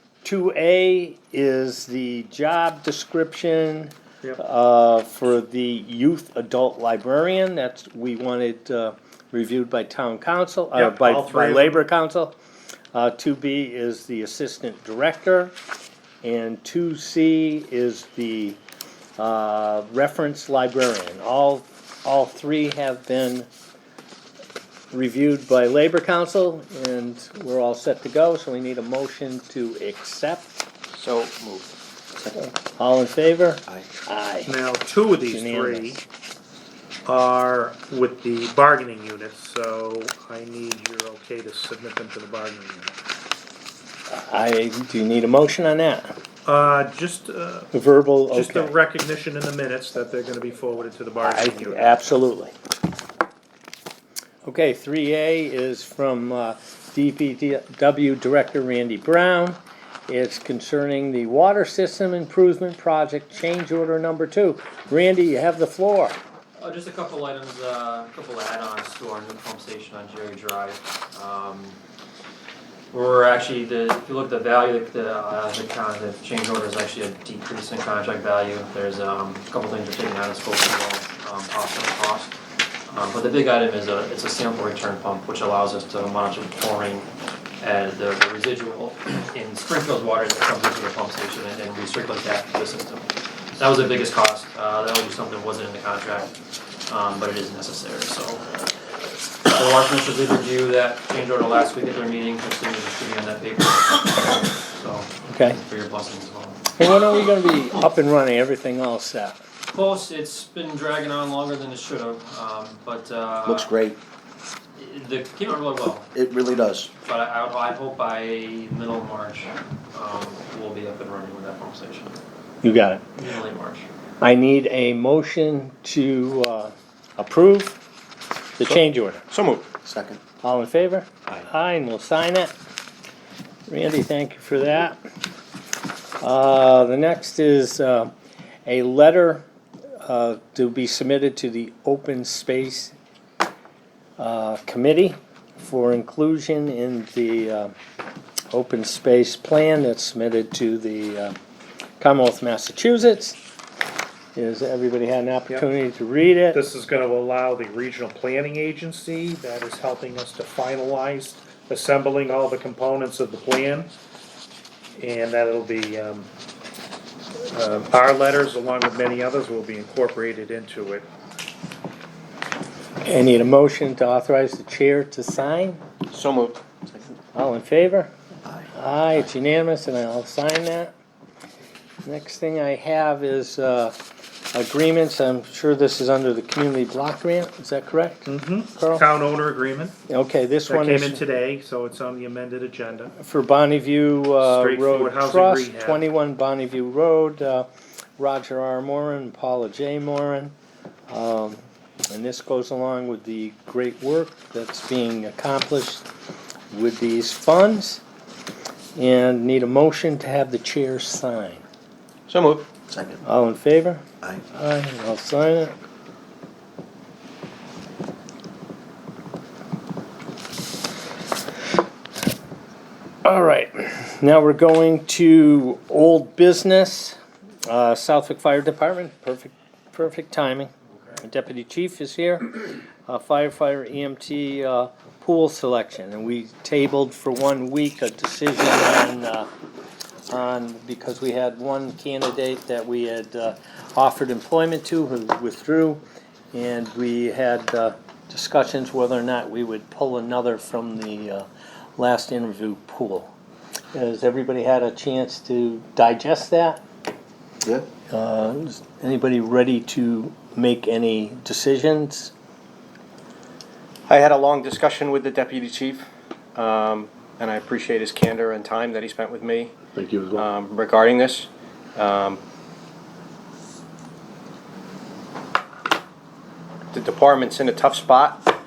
Two A is the job description Yep. uh, for the youth adult librarian. That's, we wanted uh, reviewed by town council, uh, Yep, by all three by of them. labor council. Uh, Two B is the assistant director. And two C is the uh, reference librarian. All, all three have been reviewed by Labor Council, and we're all set to go, so we need a motion to accept. so moved. All in favor? Aye. Aye. Now, two of these three Unanimous. are with the bargaining units, so I need your okay to submit them to the bargaining unit. I, do you need a motion on that? Uh, just, uh, The Verbal, just the okay. recognition in the minutes that they're gonna be forwarded to the I- bargaining unit. Absolutely. Okay, three A is from uh, DPW Director Randy Brown. It's concerning the water system improvement project, change order number two. Randy, you have the floor. Uh, just a couple items, uh, a couple add-ons to our new pump station on Jerry Drive. Um, We're actually, the, if you look at the value, the, the, uh, the con, the change order is actually a decrease in contract value. There's, um, a couple things we're taking out of scope as well, um, possible cost. Um, but the big item is a, it's a sample return pump, which allows us to monitor chlorine and the the residual in Springfield's water that comes into the pump station and then recirculate that to the system. That was the biggest cost, uh, that was something that wasn't in the contract, um, but it is necessary, so. The water commissioners did review that change order last week at their meeting, considering distributing that paper, so, Okay. for your blessings as well. Well, When are we gonna be up and running, everything all set? Close, it's been dragging on longer than it should have, um, but, uh. Looks great, The, came out really well, it really does. but I, I would- I hope by middle of March, um, we'll be up and running with that pump station, You got it. middle of March. I need a motion to uh, approve the change order. So moved. Second, All in favor? Aye. and we'll sign it. Randy, thank you for that. Uh, The next is uh, a letter uh, to be submitted to the Open Space uh, Committee for inclusion in the uh, Open Space Plan that's submitted to the uh, Commonwealth of Massachusetts. Has everybody had an opportunity to read it? This is gonna allow the regional planning agency that is helping us to finalize assembling all the components of the plan. And that'll be, um, um, our letters along with many others will be incorporated into it. I need a motion to authorize the chair to sign. So moved. All in favor? aye. Aye, it's unanimous, and I'll sign that. Next thing I have is uh, agreements. I'm sure this is under the community block grant, is that correct? Mm-hmm. Carl? Town owner agreement Okay, this that one came in is today, so it's on the amended agenda. for Bonneview uh, Road Straightforward housing Trust, rehab. 21 Bonneview Road, uh, Roger R. Moran, Paula J. Moran. Um, And this goes along with the great work that's being accomplished with these funds. And need a motion to have the chair sign. So moved. Second, All in favor? aye. Aye, and I'll sign it. All right, now we're going to old business, uh, Southwick Fire Department, perfect, perfect timing. Deputy Chief is here, uh, firefighter EMT, uh, pool selection, and we tabled for one week a decision on, uh, on, because we had one candidate that we had uh, offered employment to who withdrew, and we had uh, discussions whether or not we would pull another from the uh, last interview pool. Has everybody had a chance to digest that? Yeah. Uh, Is anybody ready to make any decisions? I had a long discussion with the deputy chief, um, and I appreciate his candor and time that he spent with me Thank you as um, regarding this. Um, The department's in a tough spot